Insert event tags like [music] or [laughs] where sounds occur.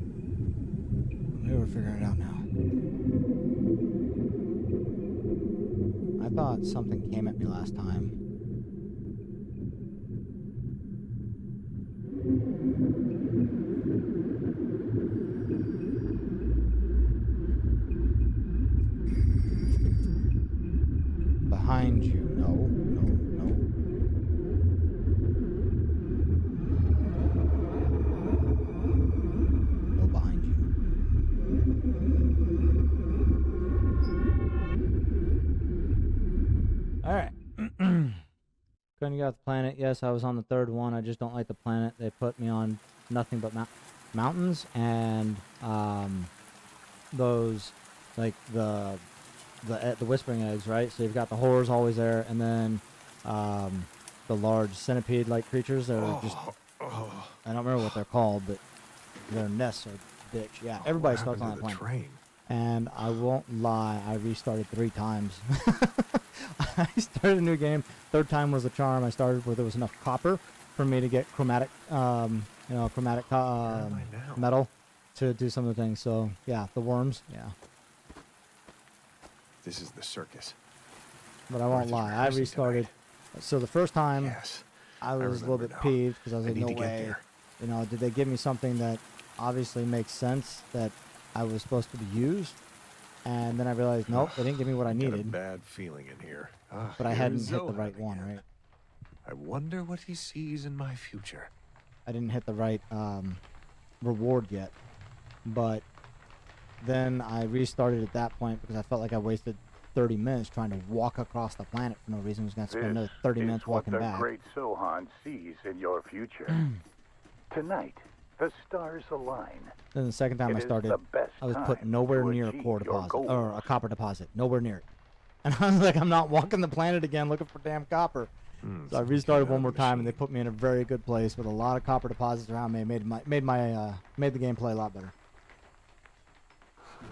Maybe we're figuring it out now. I thought something came at me last time. Alright. [clears throat] Couldn't get off the planet. Yes, I was on the third one. I just don't like the planet. They put me on nothing but mou- mountains and um, those, like the the e- the whispering eggs, right? So you've got the horrors always there, and then um, the large centipede-like creatures that are just Oh, I don't remember what they're called, but their nests are bitch. Yeah, everybody what starts on that happened to planet. the train. And I won't lie, I restarted three times. [laughs] [laughs] I started a new game. Third time was a charm. I started where there was enough copper for me to get chromatic, um, you know, chromatic am um, I metal to do some of the things. So yeah, the worms. Yeah, This is the circus. but I won't lie. I restarted. tonight? So the first time Yes. I I was a little bit now. peeved because I was I like, no way. You know, did they give me something that obviously makes sense that I was supposed to be used? And then I realized, nope, they didn't give me what I Got a needed. bad feeling in here. Ah, But I hadn't hit the right one, right? I wonder what he sees in my future. I didn't hit the right um, reward yet. But then I restarted at that point because I felt like I wasted 30 minutes trying to walk across the planet for no reason. I was going to spend another 30 minutes is minutes what walking the back. great Sohan sees in your future. [clears throat] Tonight, the stars align. Then the second time It I started, I was put nowhere near a achieve core your deposit or a copper deposit. Nowhere near it. And [laughs] I was like, I'm not walking the planet again looking for damn copper. Hmm, So I restarted one more time, and they put me in a very good place with a lot of copper deposits around me. It made my made my uh, made the gameplay a lot better.